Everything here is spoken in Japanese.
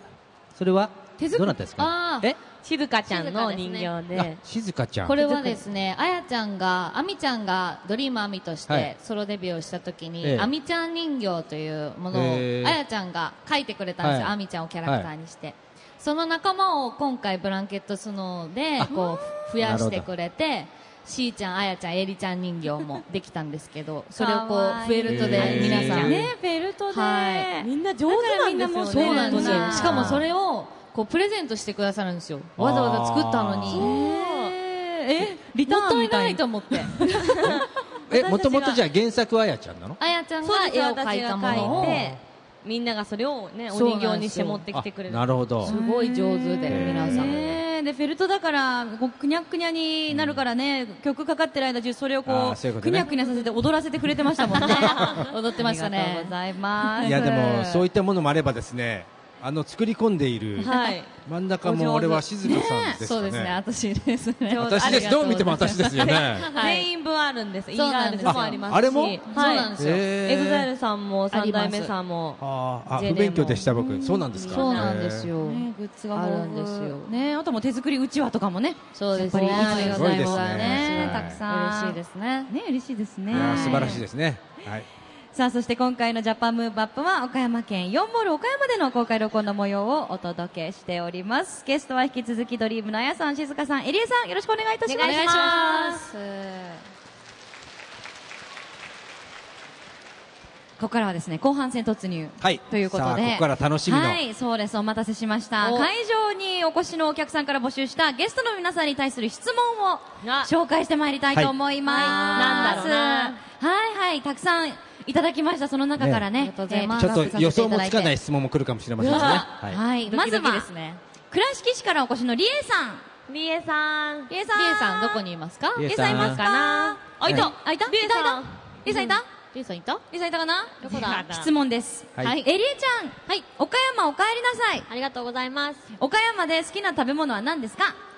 それは、手作りどなたですかあーえ静香ちゃんの人形であ、静香ちゃん。これはですね、あやちゃんが、あみちゃんがドリームあみとしはいてソロデビューをしたときええに、あみちゃん人形というものを、あええやちゃんが書いてくれたんですよ、はいあみちゃんをキャラクターにして。その仲間を今回ブランケットスノーで、こう、増やしてくれて、しーちゃん、あやちゃん、えりちゃん人形もできたんですけ ど、それをこう、フェルトで皆さん、ねフェルトで、はいみんな上手なんですよねそうなんです本当よ。にしかもそれを、こう、プレゼントしてくださるんですよ。わざわざ作ったのあに。えリタもーンったいみたないいなと思って。え、もともとじゃあ原作はあやちゃんなのあやちゃんそがうです絵を私が描いたもの描をいてみんながそれをねおそうな人んですよ形にして持ってきてくれるあなるほどす。ごい上手で皆さんねでフェルトだからこうくにゃくにゃになるからね、曲かかってる間中それをあこーうそういうことくにねゃくにゃさせて踊らせてくれてましたもんね踊ってましたありがとうねございますいや、でも、そういいったものもあればですね、あの、作り込んでいる、はい真ん中も俺は静香さんですかね。そうですね私ですね私です。どう見ても私ですよね。全員分あるんです、イーそうガなーんルですズよもありますあしあれもはいそうなんですよえエグザイルさんも三代目さんもあーあ、ジェ不ネも勉強でした僕。そうなんですか。そうなんですよね、グッズがあ豊る富んですよね、あともう手作りうちわとかもねそうですねねありがとうございますすごいですねねたくさん嬉しいですねね嬉しいですねいやー素晴らしいですね。はい。さあそして今回のジャパンムーブアップは岡山県4モール岡山での公開録音の模様をお届けしておりますゲストは引き続きドリームのあやさん静香さんえりえさんよろしくお願いいたしますお願いしますここからはですね後半戦突入はいということでさあここから楽しみのはいそうですお待たせしましたお会場にお越しのお客さんから募集したゲストの皆さんに対する質問をあ紹介してまいりたいと思います、はいなんだろうなはいはいたくさんいただきましたその中からねねありがとうございまちすょっと予想もつかない質問も来るかもしれませんしね。はい、はい。まずドキドキはですね倉敷市からお越しのりえさんりえさんりえさんりえさんどこにいますかりりええささんんいますかあいたあいたりえさんいたいたりえさんいたリュウさんいたリサいたかなどこだ質問です。はいエリエちゃん。はい。岡山お帰りなさい。ありがとうございます。岡山で好きな食べ物は何ですか